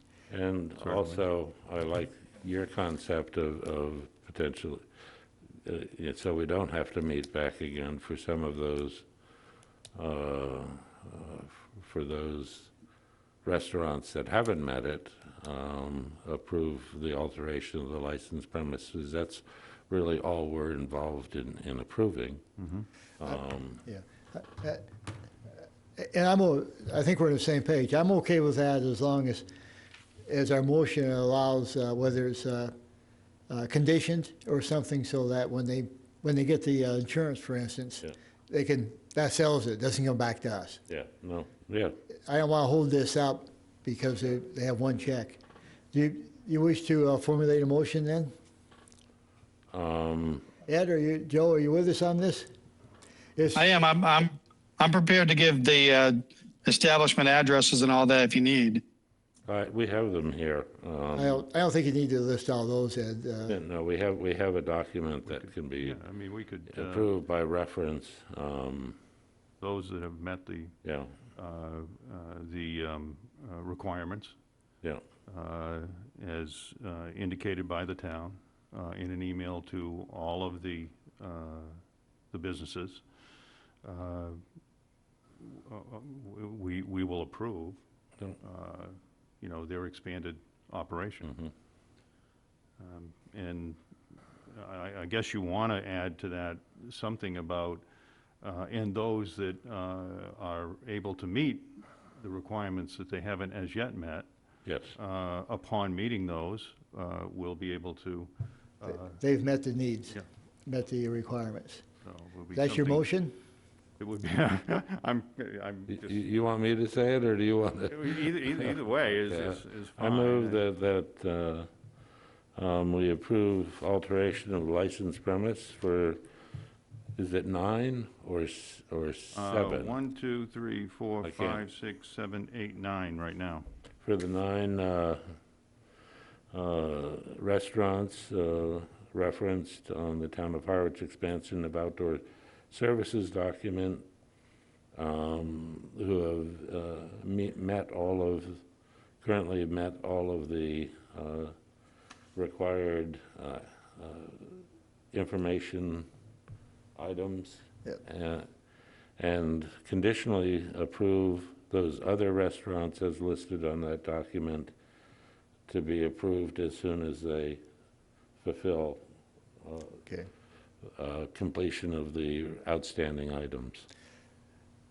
And Certainly. also, I like your concept of, of potential, uh, yeah, so we don't have to meet back again for some of those, uh, uh, f- for those restaurants that haven't met it, um, approve the alteration of the licensed premises. That's really all we're involved in, in approving. Um, Yeah. Uh, uh, And I'm, o- I think we're on the same page. I'm okay with that as long as, as our motion allows, uh, whether it's uh, uh, conditioned or something, so that when they, when they get the uh, insurance, for instance, Yeah. they can, that sells it, doesn't come back to us. Yeah, no, yeah, I don't want to hold this up because they, they have one check. Do you, you wish to uh, formulate a motion then? um, Ed, are you, Joe, are you with us on this? It's- I am. I'm. I'm. I'm prepared to give the uh, establishment addresses and all that if you need. all right, we have them here. um, I don't, I don't think you need to list all those, Ed. uh, Yeah, No, we have, we have a document that can be Yeah, I mean, we could, uh, approved by reference, um, those that have met the, yeah, uh, uh, the um, uh, requirements yeah, uh, as uh, indicated by the town uh, in an email to all of the, uh, the businesses, uh, w- uh, w- we, we will approve, Yeah. uh, you know, their expanded operation. Um, And I, I guess you want to add to that something about, uh, and those that uh, are able to meet the requirements that they haven't as yet met, yes, uh, upon meeting those, uh, we'll be able to, uh, They've met the needs, Yeah. met the requirements. so will uh, be That's your something- motion? It would be, I'm, I'm Y- just, You, you want me to say it, or do you want to? either, either, either way is, Yeah. is is I fine. move that, that, uh, um, we approve alteration of licensed premise for, is it nine or, s- or Uh, seven? One, two, three, four, I can't. five, six, seven, eight, nine, right now. For the nine, uh, uh, restaurants, uh, referenced on the town of Harwich expansion of outdoor services document, um, who have uh, me- met all of, currently have met all of the uh, required uh, uh, information items. Uh, And conditionally approve those other restaurants as listed on that document to be approved as soon as they fulfill Okay. uh, completion of the outstanding items.